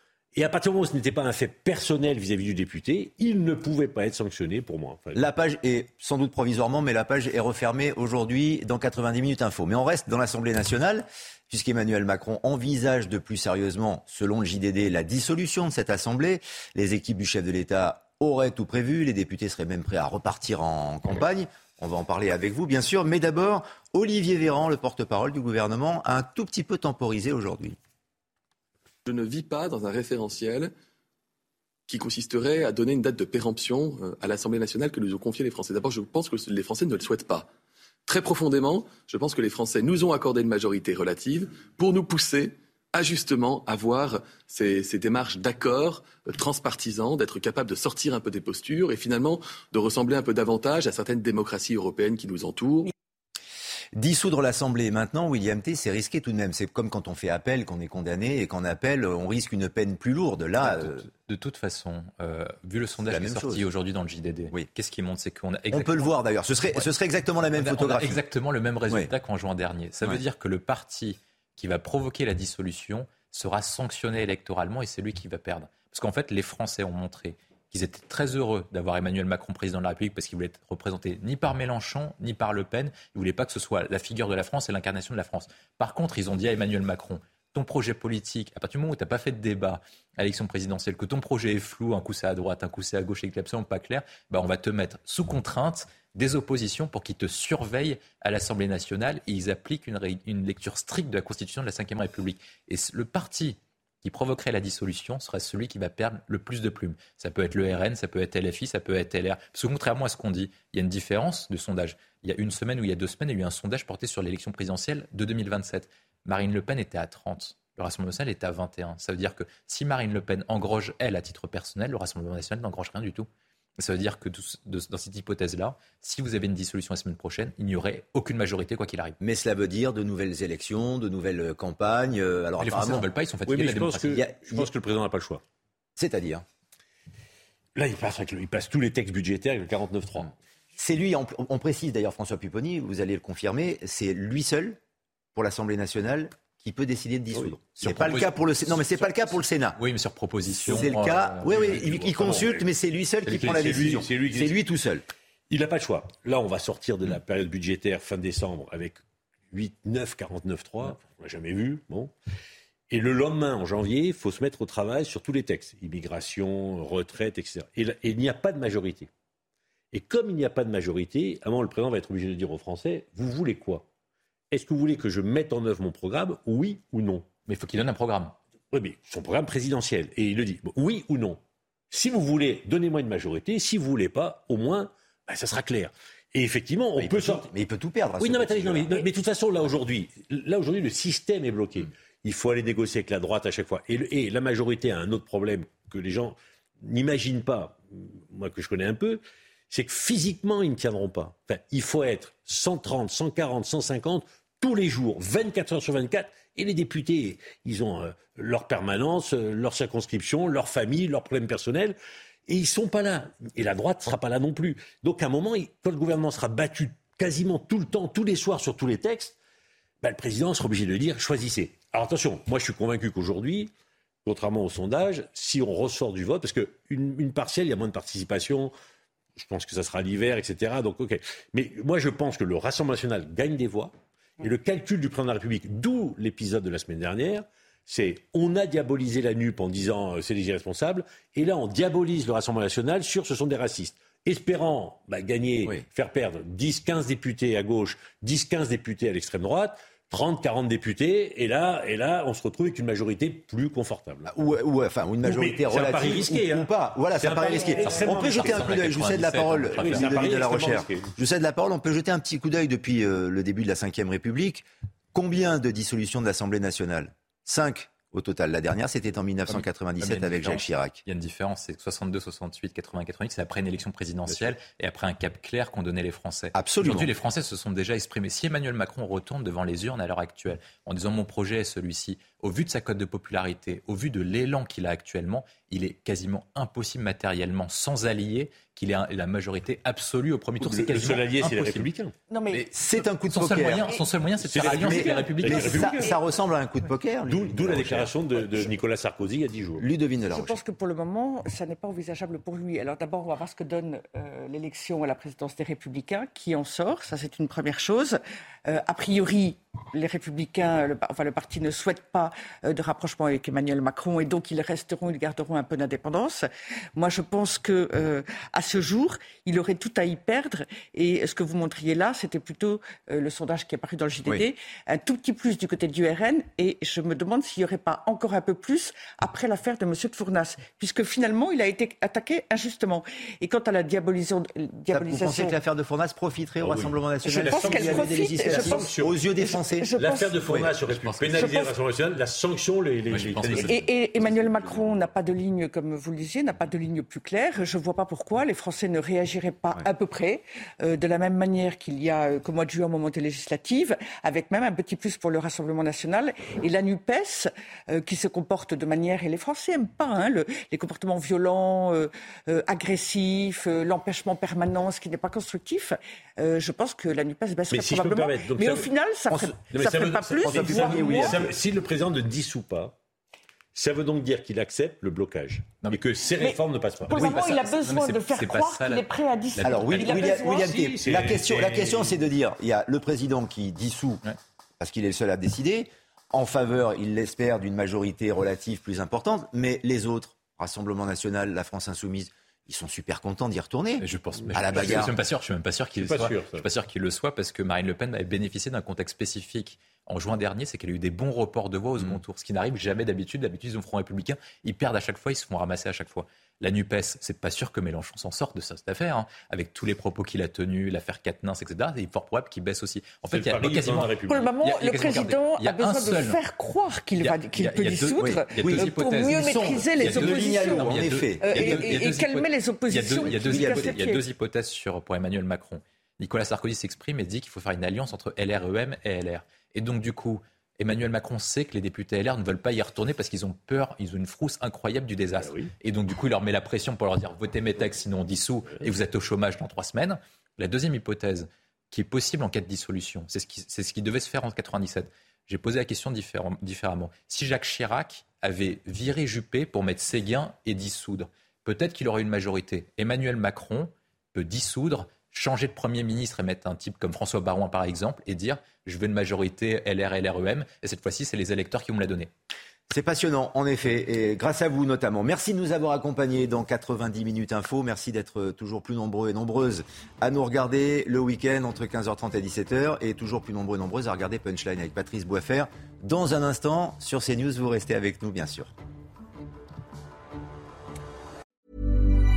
et à partir du moment où ce n'était pas un fait personnel vis-à-vis du député, il ne pouvait pas être sanctionné pour moi. la page est sans doute provisoirement, mais la page est refermée aujourd'hui dans 90 minutes info. Mais on reste dans l'Assemblée nationale, puisqu'Emmanuel Macron envisage de plus sérieusement, selon le JDD, la dissolution de cette Assemblée. Les équipes du chef de l'État auraient tout prévu, les députés seraient même prêts à repartir en campagne. On va en parler avec vous, bien sûr. Mais d'abord, Olivier Véran, le porte-parole du gouvernement, a un tout petit peu temporisé aujourd'hui. Je ne vis pas dans un référentiel qui consisterait à donner une date de péremption euh, à l'Assemblée nationale que nous ont confié les Français. D'abord, je pense que les Français ne le souhaitent pas. Très profondément, je pense que les Français nous ont accordé une majorité relative pour nous pousser à justement avoir ces, ces démarches d'accord euh, transpartisans, d'être capable de sortir un peu des postures et finalement de ressembler un peu davantage à certaines démocraties européennes qui nous entourent. Dissoudre l'Assemblée maintenant, William T, c'est risqué tout de même. C'est comme quand on fait appel, qu'on est condamné et qu'en appel, on risque une peine plus lourde. Là, de, euh, toute façon, euh, vu le sondage qui est sorti aujourd'hui dans le JDD, oui. qu'est-ce qui montre C'est qu'on a On peut le voir d'ailleurs. Ce serait, ce serait exactement la même photographie. exactement le même résultat qu'en juin dernier. Ça veut dire que le parti qui va provoquer la dissolution sera sanctionné électoralement et c'est lui qui va perdre. Parce qu'en fait, les Français ont montré qu'ils étaient très heureux d'avoir Emmanuel Macron président de la République parce qu'il voulait être représenté ni par Mélenchon ni par Le Pen. Il ne voulait pas que ce soit la figure de la France et l'incarnation de la France. Par contre, ils ont dit à Emmanuel Macron ton projet politique, à partir du moment où tu n'as pas fait de débat à l'élection présidentielle, que ton projet est flou, un coup c'est à droite, un coup c'est à gauche et que absolument pas clair, bah on va te mettre sous contrainte des oppositions pour qu'ils te surveillent à l'Assemblée nationale et ils appliquent une, une lecture stricte de la Constitution de la Ve République. Et le parti qui provoquerait la dissolution serait celui qui va perdre le plus de plumes. Ça peut être le RN, ça peut être LFI, ça peut être LR. Parce que contrairement à ce qu'on dit, il y a une différence de sondage. Il y a une semaine ou il y a deux semaines, il y a eu un sondage porté sur l'élection présidentielle de 2027. Marine Le Pen était à 30. Le Rassemblement national était à 21. Ça veut dire que si Marine Le Pen engrange, elle, à titre personnel, le Rassemblement national n'engrange rien du tout. Ça veut dire que dans cette hypothèse-là, si vous avez une dissolution la semaine prochaine, il n'y aurait aucune majorité quoi qu'il arrive. Mais cela veut dire de nouvelles élections, de nouvelles euh, campagnes. Euh, alors les Français ne veulent pas, ils sont fatigués la je pense, que, je pense que le président n'a pas le choix. C'est-à-dire Là, il passe, il passe tous les textes budgétaires avec le 49-3. C'est lui, on, on précise d'ailleurs François Pupponi, vous allez le confirmer, c'est lui seul pour l'Assemblée nationale qui peut décider de dissoudre. C'est pas le cas pour le Non, mais c'est pas le cas pour le Sénat. Oui, mais sur proposition. C'est le cas. Euh, oui, oui, il, consulte, mais c'est lui seul qui prend la décision. C'est lui, lui, tout seul. Il n'a pas le choix. Là, on va sortir de la période budgétaire fin décembre avec 8, 9, 49, 3. On n'a jamais vu. Bon. Et le lendemain, en janvier, il faut se mettre au travail sur tous les textes. Immigration, retraite, etc. Et, il n'y a pas de majorité. Et comme il n'y a pas de majorité, à un moment, le président va être obligé de dire aux Français, vous voulez quoi? Est-ce que vous voulez que je mette en œuvre mon programme, oui ou non? Mais il faut qu'il donne un programme. Oui, mais son programme présidentiel. Et il le dit, oui ou non? Si vous voulez, donnez-moi une majorité. Si vous voulez pas, au moins, ben, ça sera clair. Et effectivement, on peut, sortir. Mais il peut tout perdre. Oui, non, mais, attendez, non, mais, mais, de toute façon, là aujourd'hui, là aujourd'hui, le système est bloqué. Il faut aller négocier avec la droite à chaque fois. Et, et la majorité a un autre problème que les gens n'imaginent pas, moi que je connais un peu, c'est que physiquement, ils ne tiendront pas. Enfin, il faut être 130, 140, 150 tous les jours, 24 heures sur 24. Et les députés, ils ont euh, leur permanence, euh, leur circonscription, leur famille, leurs problèmes personnels. Et ils sont pas là. Et la droite sera pas là non plus. Donc à un moment, quand le gouvernement sera battu quasiment tout le temps, tous les soirs sur tous les textes, ben, le président sera obligé de dire choisissez. Alors attention, moi je suis convaincu qu'aujourd'hui, contrairement au sondage, si on ressort du vote, parce qu'une une partielle, il y a moins de participation, je pense que ça sera l'hiver, etc. Donc ok. Mais moi je pense que le Rassemblement national gagne des voix. Et le calcul du président de la République, d'où l'épisode de la semaine dernière, c'est on a diabolisé la NUP en disant euh, c'est les irresponsables, et là on diabolise le Rassemblement national sur ce sont des racistes. Espérant bah, gagner, faire perdre 10, 15 députés à gauche, 10, 15 députés à l'extrême droite, 30, 40 députés, et là, et là, on se retrouve avec une majorité plus confortable. Ou, ou enfin, une majorité relative. C'est un pari risqué, ou, hein. ou, pas. Voilà, c'est un pari risqué. On peut jeter un coup d'œil. Je vous cède la parole, de la recherche. Je vous cède la parole. On peut jeter un petit coup d'œil depuis euh, le début de la Ve République. Combien de dissolutions de l'Assemblée nationale? Cinq au total. La dernière, c'était en 1997 avec Jacques Chirac. Il y a une différence, c'est 62, 68, 80, 88, c'est après une élection présidentielle et après un cap clair qu'ont donné les Français. Absolument. Aujourd'hui, les Français se sont déjà exprimés. Si Emmanuel Macron retourne devant les urnes à l'heure actuelle en disant mon projet est celui-ci, au vu de sa cote de popularité, au vu de l'élan qu'il a actuellement, il est quasiment impossible matériellement, sans alliés, qu'il ait la majorité absolue au premier tour. Le, le seul allié, c'est les Républicains. Non, mais, c'est un coup de son poker. Seul moyen, son seul moyen, c'est de faire alliance avec les Républicains. Ça, ça, ressemble à un coup de poker. D'où la déclaration de, de, Nicolas Sarkozy il y a dix jours. Ludovine Je pense que pour le moment, ça n'est pas envisageable pour lui. Alors d'abord, on va voir ce que donne euh, l'élection à la présidence des Républicains, qui en sort. Ça, c'est une première chose. Euh, a priori, les Républicains, le, enfin le parti ne souhaite pas euh, de rapprochement avec Emmanuel Macron et donc ils resteront, ils garderont un peu d'indépendance. Moi, je pense que euh, à ce jour, il aurait tout à y perdre. Et ce que vous montriez là, c'était plutôt euh, le sondage qui est paru dans le JDD, oui. un tout petit plus du côté du RN. Et je me demande s'il n'y aurait pas encore un peu plus après l'affaire de M. de Fournas, puisque finalement, il a été attaqué injustement. Et quant à la diabolisation, diabolisation vous pensez que l'affaire de Fournas profiterait ah, au Rassemblement national? Je pense qu'elle profite. Je pense, aux yeux des Français. L'affaire de Fournas aurait pu pénaliser le Rassemblement national, la sanction, les. les, les et, et, Emmanuel Macron n'a pas de ligne, comme vous le disiez, n'a pas de ligne plus claire. Je ne vois pas pourquoi les Français ne réagiraient pas ouais. à peu près euh, de la même manière qu'il y a euh, qu'au mois de juin, au moment des législatives, avec même un petit plus pour le Rassemblement national et la NUPES euh, qui se comporte de manière, et les Français n'aiment pas hein, le, les comportements violents, euh, agressifs, l'empêchement permanent, ce qui n'est pas constructif. je pense que la NUPES mais si probablement. Donc mais au final, ça ferait, ça ferait pas plus. Si le président ne dissout pas, ça veut donc dire qu'il accepte le blocage non, mais que ces réformes ne passent pas. Pour le moment, il a besoin de faire croire qu'il est prêt à dissoudre. Alors, oui, William, William si, la question, la question, c'est de dire, il y a le président qui dissout ouais. parce qu'il est le seul à décider, en faveur, il l'espère, d'une majorité relative plus importante, mais les autres, Rassemblement national, la France insoumise, ils sont super contents d'y retourner. Mais je pense, à la bagarre. Je suis même pas sûr. Je suis même pas sûr qu'il soit. Sûr, je suis pas sûr qu'il le soit parce que Marine Le Pen avait bénéficié d'un contexte spécifique en juin dernier, c'est qu'elle a eu des bons reports de voix au second mmh. tour, ce qui n'arrive jamais d'habitude. D'habitude, ils ont Front républicain, ils perdent à chaque fois, ils se font ramasser à chaque fois. La NUPES, c'est pas sûr que Mélenchon s'en sorte de cette affaire, hein, avec tous les propos qu'il a tenus, l'affaire Quatennens, etc. Il est fort probable qu'il baisse aussi. En fait, il y a quasiment. Pour le moment, le président a besoin de faire croire qu'il qu peut dissoudre pour mieux maîtriser les oppositions. En effet. Et calmer les oppositions. Il y a deux hypothèses sur, pour Emmanuel Macron. Nicolas Sarkozy s'exprime et dit qu'il faut faire une alliance entre LREM et LR. Et donc, du coup, Emmanuel Macron sait que les députés LR ne veulent pas y retourner parce qu'ils ont peur, ils ont une frousse incroyable du désastre. Ben oui. Et donc, du coup, il leur met la pression pour leur dire votez mes textes, sinon on dissout et vous êtes au chômage dans trois semaines. La deuxième hypothèse, qui est possible en cas de dissolution, c'est ce qui, c'est ce qui devait se faire en 97. J'ai posé la question différem, différemment. Si Jacques Chirac avait viré Juppé pour mettre Séguin et dissoudre, peut-être qu'il aurait une majorité. Emmanuel Macron peut dissoudre changer de Premier ministre et mettre un type comme François Barouin, par exemple, et dire je veux une majorité LR, LREM, et cette fois-ci, c'est les électeurs qui vont me la donner. C'est passionnant, en effet, et grâce à vous notamment. Merci de nous avoir accompagnés dans 90 minutes info. Merci d'être toujours plus nombreux et nombreuses à nous regarder le week-end entre 15h30 et 17h et toujours plus nombreux et nombreuses à regarder Punchline avec Patrice Boisfer. Dans un instant, sur CNews, vous restez avec nous, bien sûr.